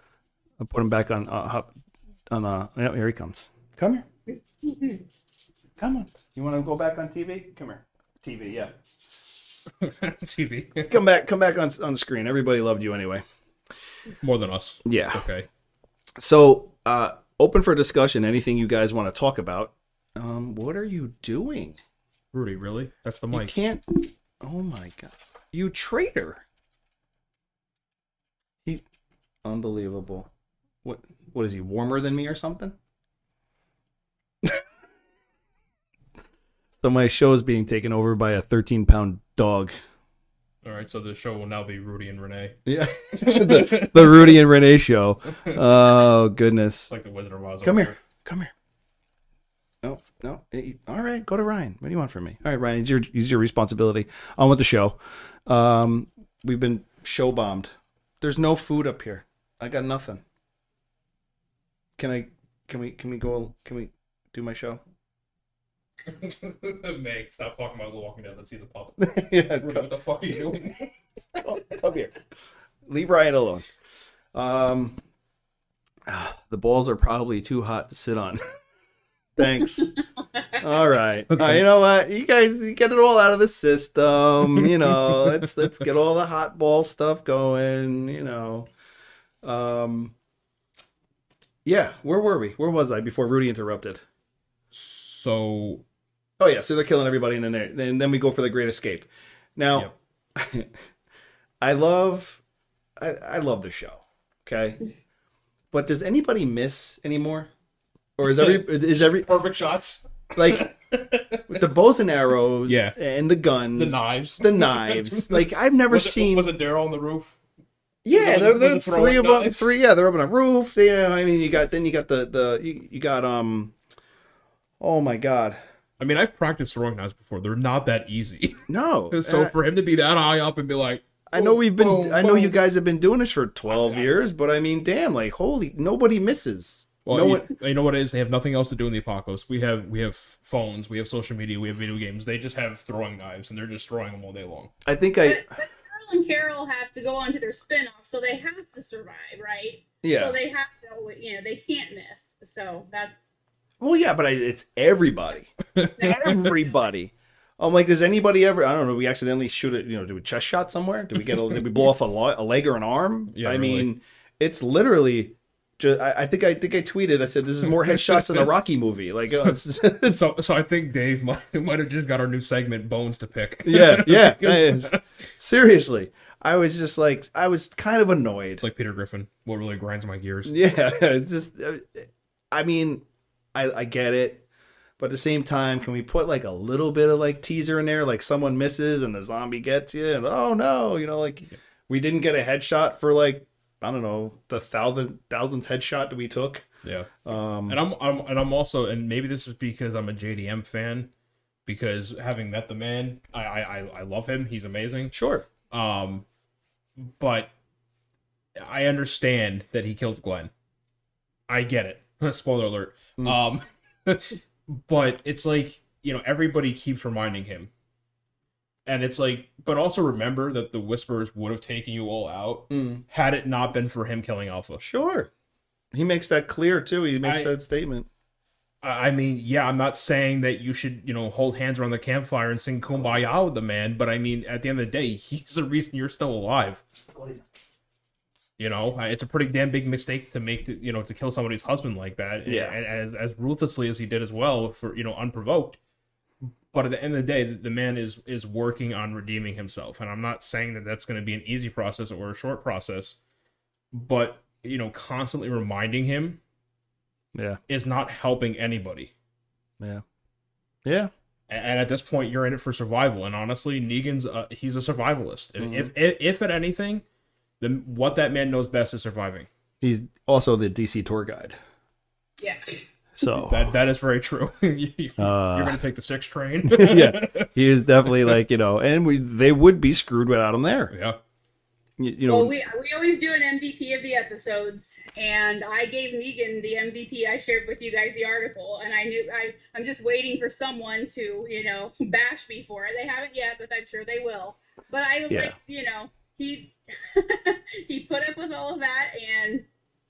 I put him back on uh, hop on uh yeah, here he comes. Come here. Come on. You want to go back on TV? Come here. TV, yeah. TV Come back, come back on on the screen. Everybody loved you anyway. more than us. Yeah. Okay. So, uh open for discussion anything you guys want to talk about. Um what are you doing? Rudy, really? That's the You mic. can't. Oh my god! You traitor! He, unbelievable. What? What is he warmer than me or something? so my show is being taken over by a thirteen-pound dog. All right, so the show will now be Rudy and Renee. Yeah, the, the Rudy and Renee show. Oh goodness! It's like the Wizard of Oz. Come over here. Come here. No, no. eh, All right, go to Ryan. What do you want from me? All right, Ryan, it's your it's your responsibility. On with the show. Um, we've been show bombed. There's no food up here. I got nothing. Can I? Can we? Can we go? Can we do my show? Meg, stop talking about the Walking Dead. Let's see the pup. yeah, Rudy, what the fuck are you doing? come, come here. Leave Ryan alone. Um, ah, the balls are probably too hot to sit on. Thanks. All right. All right. You know what? You guys you get it all out of the system. You know, let's let's get all the hot ball stuff going. You know, um, yeah. Where were we? Where was I before Rudy interrupted? So Oh yeah, so they're killing everybody, and then they- then then we go for the Great Escape. Now, I love, I, I love the show. Okay, but does anybody miss anymore, or is every is every perfect shots. like with the bows and arrows, Yeah. and the guns, The knives. the knives? Like I've never was it, seen. Was it Daryl on the roof? Yeah, Was it- they're, was they're it three throwing of them. knives? Three, yeah, they're up on a roof. They, you know, I mean, you got then you got the the you, you got um, oh my god, I mean, I've practiced throwing knives before. They're not that easy. no. so And I- for him to be that high up and be like, Uh, I know boom, we've been. boom, I know you boom. guys have been doing this for twelve years, but I mean, damn, like holy, nobody misses. Well, no you, one. you know what it is? They have nothing else to do in the apocalypse. We have we have phones, we have social media, we have video games. They just have throwing knives, and they're just throwing them all day long. I think I. But, but Carl and Carol have to go on to their spinoff, so they have to survive, right? Yeah. So they have to, you know, they can't miss. So that's Well, yeah, but I, it's everybody. everybody. I'm like, does anybody ever? I don't know. We accidentally shoot it. You know, do a chest shot somewhere? Do we get? A, did we blow off a, lo- a leg or an arm? Yeah, I really. mean, it's literally. Just, I, I think I think I tweeted. I said, "This is more headshots than a Rocky movie." Like, uh, it's- So, so I think Dave might might have just got our new segment, bones to pick. yeah, yeah. Because- I- seriously, I was just like, I was kind of annoyed. it's like Peter Griffin. What really grinds my gears? Yeah, it's just. I mean, I, I get it, but at the same time, can we put like a little bit of like teaser in there, like someone misses and the zombie gets you, and oh no, you know, like we didn't get a headshot for like I don't know the thousand thousandth headshot that we took. Yeah. Um, And I'm, I'm and I'm also and maybe this is because I'm a JDM fan, because having met the man, I I, I, I love him. He's amazing. sure, Um, but I understand that he killed Glenn. I get it. Spoiler alert. Um, but it's like you know everybody keeps reminding him, and it's like, but also remember that the Whisperers would have taken you all out Mm, had it not been for him killing Alpha. sure. He makes that clear too. He makes I- that statement. I I mean, yeah, I'm not saying that you should, you know, hold hands around the campfire and sing "Kumbaya" with the man, but I mean, at the end of the day, he's the reason you're still alive. You know, I- it's a pretty damn big mistake to make, to, you know, to kill somebody's husband like that, Yeah. and as as ruthlessly as he did as well, for you know, unprovoked. But at the end of the day, the man is is working on redeeming himself, and I'm not saying that that's going to be an easy process or a short process, but you know, constantly reminding him Yeah, is not helping anybody. yeah, yeah. and at this point you're in it for survival and honestly negan's uh, he's a survivalist If if, if if at anything The, what that man knows best is surviving. He's also the DC tour guide. Yeah. So That that is very true. You- You're gonna take the six train. Uh, yeah, he is definitely like you know, and we they would be screwed without him there. yeah. You, you know, Well, we, we always do an MVP of the episodes, and I gave Negan the MVP. I shared with you guys the article, and I knew I, I'm just waiting for someone to, you know, bash me for it. They haven't yet, but I'm sure they will. But I was Yeah. like, you know, he he put up with all of that, and